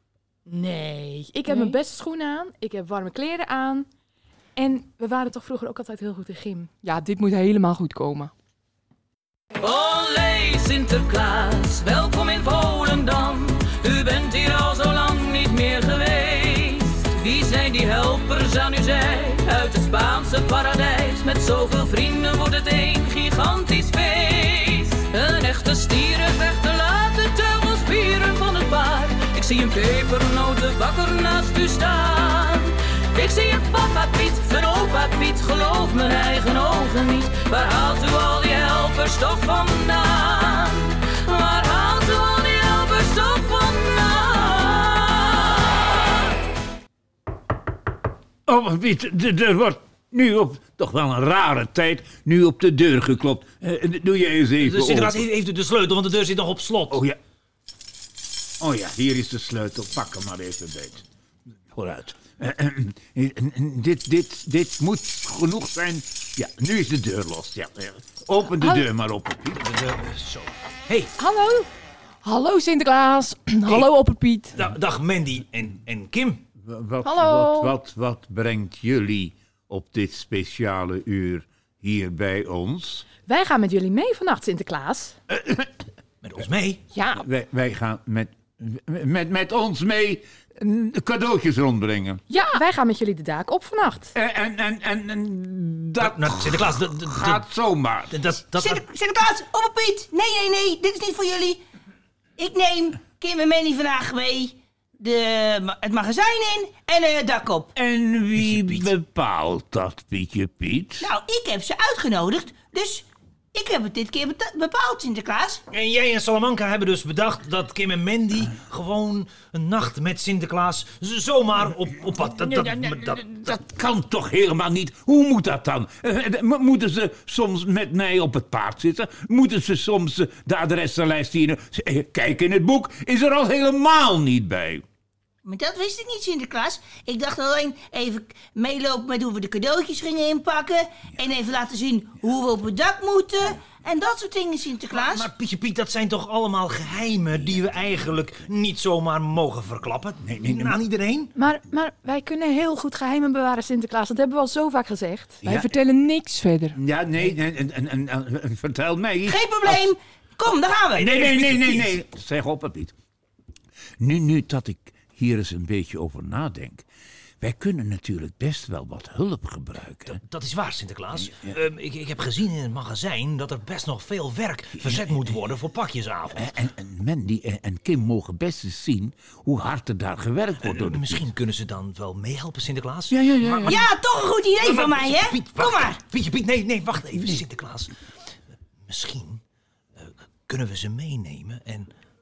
Nee. Ik heb Nee? mijn beste schoenen aan. Ik heb warme kleren aan. En we waren toch vroeger ook altijd heel goed in gym. Ja, dit moet helemaal goed komen. Olé Sinterklaas, welkom in Volendam. U bent hier al zo lang niet meer geweest. Wie zijn die helpers aan uw zij? Uit het Spaanse paradijs. Met zoveel vrienden wordt het een gigantisch feest. Een echte stierenvechter laat de teugels spieren van het paard. Ik zie een pepernotenbakker naast u staan. Ik zie een papa Piet, een opa Piet, geloof mijn eigen ogen niet. Waar haalt u al die helpers toch vandaan? Waar haalt u al die helpers toch vandaan? Oh, Piet, d- d- er wordt nu op toch wel een rare tijd nu op de deur geklopt. Eh, d- doe je eens even De Sinterklaas open. heeft heeft u de sleutel, want de deur zit nog op slot. Oh ja. Oh ja, hier is de sleutel. Pak hem maar even bij. Vooruit. Eh, eh, eh, dit, dit, dit moet genoeg zijn. Ja, nu is de deur los. Ja. eh, Open de Hallo. deur maar op. Piet. De deur- zo. Hey, Hallo? Hallo Sinterklaas. Hallo Opperpiet. da- dag Mandy en, en Kim. Wa- Wat, Hallo. Wat, wat, wat brengt jullie op dit speciale uur hier bij ons? Wij gaan met jullie mee vannacht, Sinterklaas. Met ons mee. Ja, Wij, wij gaan met, met, met ons mee mm, cadeautjes rondbrengen. Ja. Wij gaan met jullie de daak op vannacht. En, en, en, en, en dat Dat, nou, Sinterklaas, dat... dat- gaat zomaar. dat- dat- dat- Sinter- Sinterklaas, op Piet. Nee, nee, nee, dit is niet voor jullie. Ik neem Kim en Manny vandaag mee de, ma- het magazijn in en eh, het dak op. En wie Pietje Piet. bepaalt dat, Pietje Piet? Nou, ik heb ze uitgenodigd, dus ik heb het dit keer beta- bepaald, Sinterklaas. En jij en Salamanca hebben dus bedacht dat Kim en Mandy gewoon een nacht met Sinterklaas z- zomaar op, op pad. Dat, dat, dat, dat- Dat kan toch helemaal niet? Hoe moet dat dan? Eh, eh, mo- Moeten ze soms met mij op het paard zitten? Moeten ze soms eh, de adressenlijst zien? Eh, Kijk in het boek, is er al helemaal niet bij. Maar dat wist ik niet, Sinterklaas. Ik dacht alleen even k- meelopen met hoe we de cadeautjes gingen inpakken. En even laten zien hoe we op het dak moeten. En dat soort dingen, Sinterklaas. maar Pietje Piet, dat zijn toch allemaal geheimen die we eigenlijk niet zomaar mogen verklappen? Nee, nee, Aan iedereen? Maar, maar wij kunnen heel goed geheimen bewaren, Sinterklaas. Dat hebben we al zo vaak gezegd. wij vertellen niks verder. Ja, nee, en, en, en, en- en- vertel mij iets. Geen probleem. Kom, daar gaan we. Nee, nee, nee, nee, nee. Zeg op, Piet. Nu, nu dat ik hier eens een beetje over nadenk. Wij kunnen natuurlijk best wel wat hulp gebruiken. Dat is waar, Sinterklaas. Ehm, ik, ik heb gezien in het magazijn dat er best nog veel werk verzet moet worden voor pakjesavond. En, en Mandy en, en Kim mogen best eens zien hoe hard er daar gewerkt wordt. Door de... Eh, Misschien kunnen ze dan wel meehelpen, Sinterklaas. Ja, ja, ja, Maar- maar- Ja, toch een goed idee van maar- mij, hè? Piet, wacht Kom maar. even. Pietje, Piet, nee, nee, wacht even, Sinterklaas. Eh, Misschien eh, kunnen we ze meenemen en...